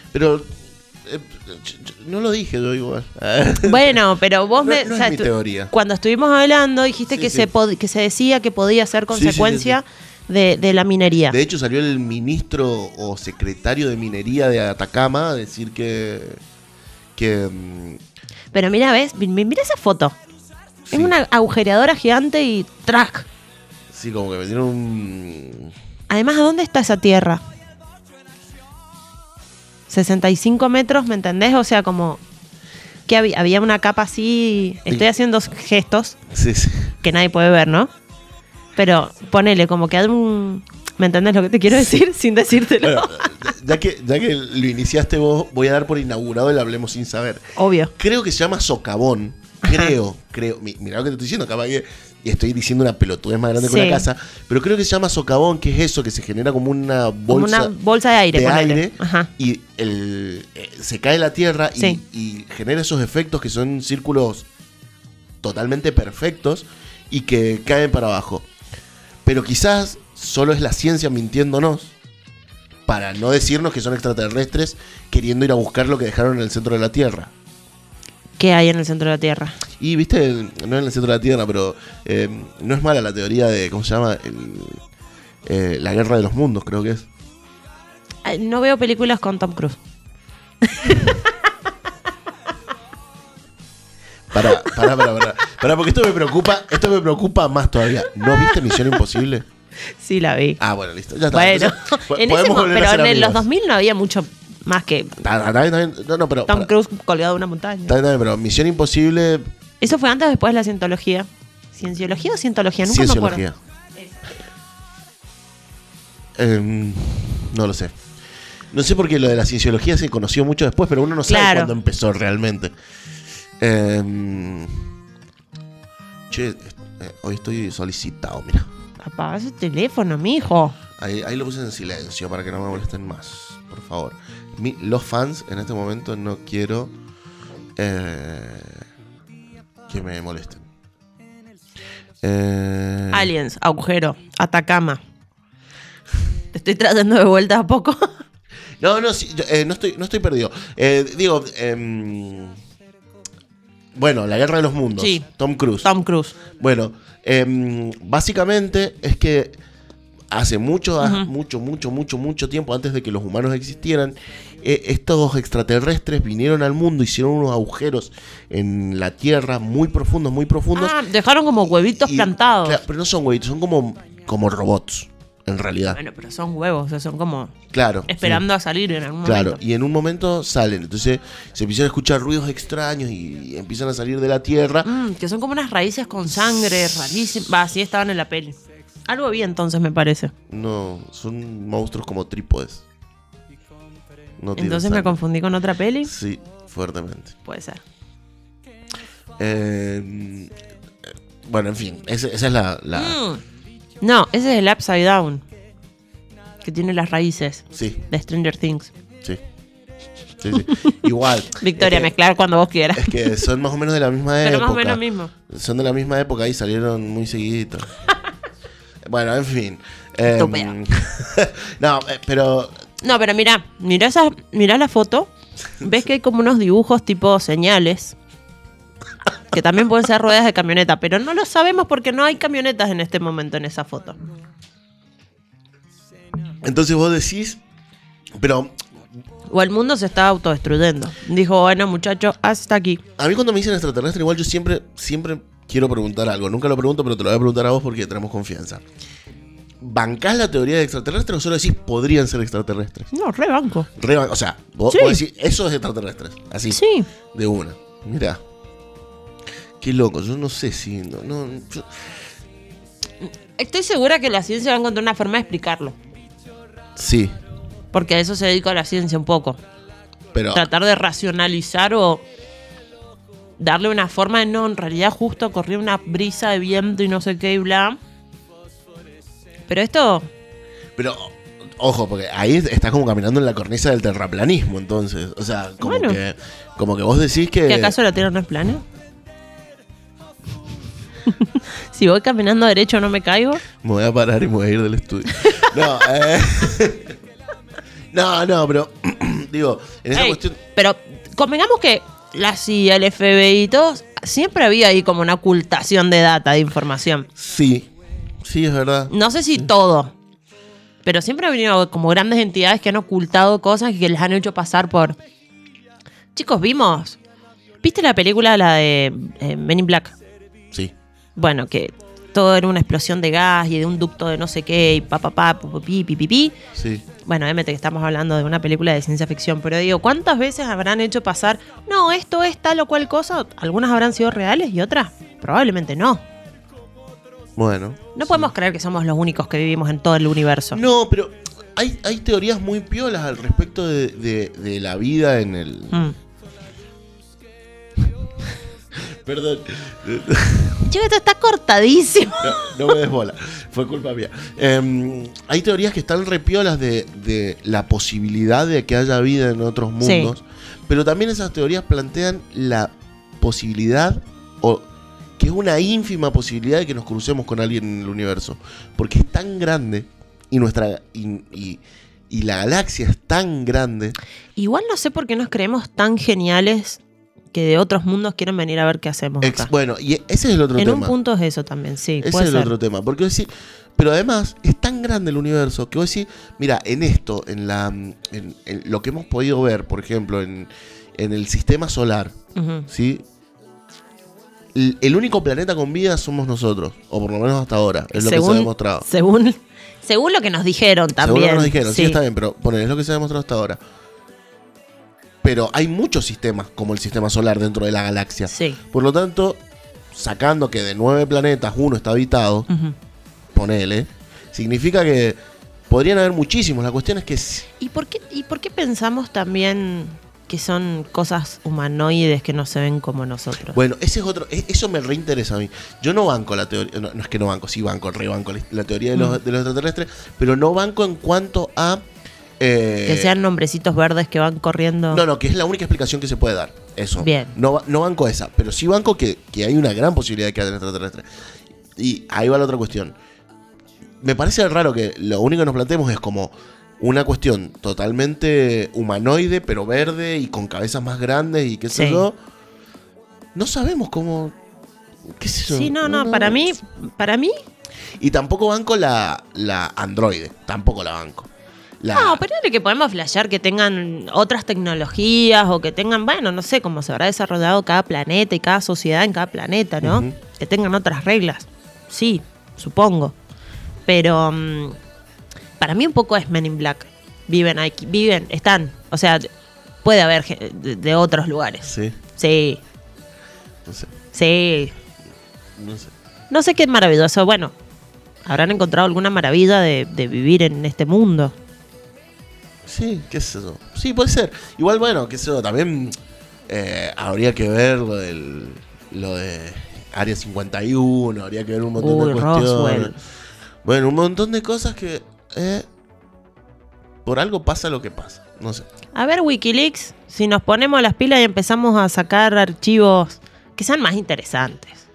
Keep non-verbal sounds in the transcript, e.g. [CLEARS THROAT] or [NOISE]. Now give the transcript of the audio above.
Pero... eh, ch- ch- no lo dije yo igual. [LAUGHS] Bueno, pero vos No- me. no es mi tú- teoría. Cuando estuvimos hablando, dijiste Sí, que, sí. Se pod- que se decía que podía ser Sí, sí, sí, consecuencia De, de la minería. De hecho, salió el ministro o secretario de minería de Atacama a decir que. que. mm, Pero mira, ves, Mi- mi- mira esa foto. Sí. Es una agujereadora gigante y track. Sí, como que metieron un. [LAUGHS] Además, ¿a dónde está esa tierra? 65 metros, ¿me entendés? O sea, como que había, había una capa así. Estoy haciendo gestos Sí, sí. que nadie puede ver, ¿no? Pero ponele, como que hay un. ¿Me entendés lo que te quiero decir? [LAUGHS] Sin decírtelo. Bueno, ya que, ya que lo iniciaste vos, voy a dar por inaugurado el Hablemos Sin Saber. Obvio. Creo que se llama socavón. Creo, creo. Mi- Mirá lo que te estoy diciendo, capaz que y estoy diciendo una pelotudez más grande que Sí. una casa. Pero creo que se llama socavón, que es eso, que se genera como una como bolsa. una bolsa de aire. de ponele. aire Ajá. y el, eh, se cae la tierra y- Sí. y, genera esos efectos que son círculos totalmente perfectos y que caen para abajo. Pero quizás solo es la ciencia mintiéndonos para no decirnos que son extraterrestres queriendo ir a buscar lo que dejaron en el centro de la Tierra. ¿Qué hay en el centro de la Tierra? Y viste, el- no en el centro de la Tierra, pero eh, no es mala la teoría de, ¿cómo se llama? El- eh, la guerra de los mundos, creo que es. Ay, No veo películas con Tom Cruise. Pará, pará, pará, pará. Pará, porque esto me preocupa, esto me preocupa más todavía. ¿No viste Misión Imposible? Sí, la vi. Ah, bueno, listo. Ya está. Bueno, Entonces, [LAUGHS] po- en ese podemos mo- volver pero a ser en el- los amigos. 2000 no había mucho más que Ta- ta- ta- ta- No, no, pero. Tom pará. Cruise colgado de una montaña. Ta- ta- pero Misión Imposible, Eso fue antes o después de la cientología. ¿Cienciología o cientología? Nunca me cienciología. acuerdo. Em, no lo sé. No sé porque lo de la cienciología se conoció mucho después, pero uno no sabe Claro. cuándo empezó realmente. Em, che, eh, hoy estoy solicitado, mira. Apagá ese teléfono, mijo. Ahí, ahí lo puse en silencio para que no me molesten más, por favor. Mi- los fans en este momento no quiero eh, que me molesten. Eh, Aliens, agujero, Atacama. Te estoy trayendo de vuelta a poco. No, no, sí, yo, eh, no, estoy, no estoy perdido. Eh, digo, em, bueno, la guerra de los mundos. Sí. Tom Cruise. Tom Cruise. Bueno, em, básicamente es que hace mucho, a- Ujú. mucho, mucho, mucho, mucho tiempo antes de que los humanos existieran, eh, estos extraterrestres vinieron al mundo, hicieron unos agujeros en la Tierra muy profundos, muy profundos. Ah, dejaron como huevitos Y- plantados. Claro, pero no son huevitos, son como, como robots, en realidad. Bueno, pero son huevos, o sea, son como Claro. esperando a salir en algún Claro, momento. y en un momento salen. Entonces se empiezan a escuchar ruidos extraños y, y empiezan a salir de la tierra. Mm, que son como unas raíces con sangre, rarísimas. Va, así estaban en la peli. Algo bien, entonces, me parece. No, son monstruos como trípodes. No tienen Entonces me sangre. confundí con otra peli. Sí, fuertemente. Puede ser. Eh, bueno, en fin, ese- esa es la. la- Mm. No, ese es el Upside Down. Que tiene las raíces. Sí. De Stranger Things. Sí. Sí, sí. [LAUGHS] Igual. Victoria, es que- mezclar cuando vos quieras. Este, [LAUGHS] Es que son más o menos de la misma Pero época. más o menos mismo. Son de la misma época y salieron muy [LAUGHS] seguiditos. bueno, en fin. Em, [LAUGHS] Estúpido. no, eh, pero No, pero mira, mira esa, mira la foto. Ves que hay como unos dibujos tipo señales. Que también pueden ser ruedas de camioneta, pero no lo sabemos porque no hay camionetas en este momento en esa foto. entonces vos decís. Pero O el mundo se está autodestruyendo. Dijo, bueno, muchacho, hasta aquí. a mí cuando me dicen extraterrestre, igual yo siempre, siempre quiero preguntar algo. Nunca lo pregunto, pero te lo voy a preguntar a vos porque tenemos confianza. ¿Bancás la teoría de extraterrestres o solo decís podrían ser extraterrestres? No, rebanco. Re- o sea, vos, Sí. vos decís, eso es extraterrestres. Así. Sí. De una. Mirá. Qué loco, yo no sé si. No, no, yo- Estoy segura que la ciencia va a encontrar una forma de explicarlo. sí, Porque a eso se dedica la ciencia un poco. pero. Tratar de racionalizar o darle una forma de no, en realidad justo corría una brisa de viento y no sé qué y bla. Pero esto, Pero, ojo, porque ahí estás como caminando en la cornisa del terraplanismo, entonces. O sea, como, Bueno. que, como que vos decís que. ¿que acaso la Tierra no es plana? [LAUGHS] si voy caminando derecho no me caigo. Me voy a parar y me voy a ir del estudio. No, eh. [LAUGHS] no, no, pero. [CLEARS THROAT] digo, en esa Ey, cuestión. Pero convengamos que la CIA, el FBI y todos, siempre había ahí como una ocultación de data, de información. Sí. Sí, es verdad. No sé si todo. Pero siempre ha venido como grandes entidades que han ocultado cosas y que les han hecho pasar por. Chicos, vimos. ¿Viste la película, la de eh, Men in Black? Sí. Bueno, que todo era una explosión de gas y de un ducto de no sé qué y pa pa pa, pu, pu, pi, pi, pi, pi. Sí. Bueno, obviamente que estamos hablando de una película de ciencia ficción, pero digo, ¿cuántas veces habrán hecho pasar, no, esto es tal o cual cosa? Algunas habrán sido reales y otras probablemente no. Bueno. No podemos creer que somos los únicos que vivimos en todo el universo. No, pero hay, hay teorías muy piolas al respecto de, de- de la vida en el. Mm. Perdón. Chico, esto está cortadísimo. No, no me des bola. Fue culpa mía. Em, hay teorías que están repiolas de, de la posibilidad de que haya vida en otros Sí. mundos. Pero también esas teorías plantean la posibilidad o que es una ínfima posibilidad de que nos crucemos con alguien en el universo. Porque es tan grande y nuestra. y- y- y la galaxia es tan grande. Igual no sé por qué nos creemos tan geniales que de otros mundos quieren venir a ver qué hacemos. Ex- acá. bueno, y e- ese es el otro en tema. un punto es eso también, sí. ese puede es el ser. otro tema. Porque vos decís- pero además es tan grande el universo que vos decís, mira, en esto, en la mm, en, en lo que hemos podido ver, por ejemplo, en, en el sistema solar, Ujú. ¿sí? L- El único planeta con vida somos nosotros, o por lo menos hasta ahora, es lo que se ha demostrado. Según, según lo que nos dijeron también. Según lo que nos dijeron, sí. sí. está bien, pero poner es lo que se ha demostrado hasta ahora. Pero hay muchos sistemas, como el sistema solar, dentro de la galaxia. Sí. Por lo tanto, sacando que de nueve planetas uno está habitado, Ujú. ponele, significa que podrían haber muchísimos. La cuestión es que s- ¿Y, por qué, ¿Y por qué pensamos también que son cosas humanoides que no se ven como nosotros? Bueno, ese es otro. e- Eso me reinteresa a mí. Yo no banco la teoría. No, no es que no banco, sí banco, rebanco la, la teoría de los, Mm. de los extraterrestres, pero no banco en cuanto a Eh, Que sean nombrecitos verdes que van corriendo. No, no, que es la única explicación que se puede dar. Eso. Bien. No, ba- no banco esa, pero sí banco que, que hay una gran posibilidad de que haya extraterrestre. Y ahí va la otra cuestión. Me parece raro que lo único que nos planteemos es como una cuestión totalmente humanoide, pero verde y con cabezas más grandes y qué sé Sí. yo. No sabemos cómo. ¿Qué sé yo? Sí, no, no, para mí, para mí, Y tampoco banco la, la androide. Tampoco la banco. La- no, pero es que podemos flashear que tengan otras tecnologías o que tengan, bueno, no sé cómo se habrá desarrollado cada planeta y cada sociedad en cada planeta, ¿no? Ujú. Que tengan otras reglas. Sí, supongo. Pero mm, para mí un poco es Men in Black. Viven aquí, viven, están. O sea, puede haber ge- de, de otros lugares. Sí. Sí, No sé. sí. No sé. No sé qué maravilloso. Bueno, habrán encontrado alguna maravilla de, de vivir en este mundo. Sí, qué sé yo. Sí, puede ser. Igual, bueno, qué sé yo, también eh, habría que ver lo, del, lo de Área 51, habría que ver un montón de Uy, cuestiones. Roswell. Bueno, un montón de cosas que eh, por algo pasa lo que pasa. No sé. A ver, Wikileaks, si nos ponemos las pilas y empezamos a sacar archivos que sean más interesantes.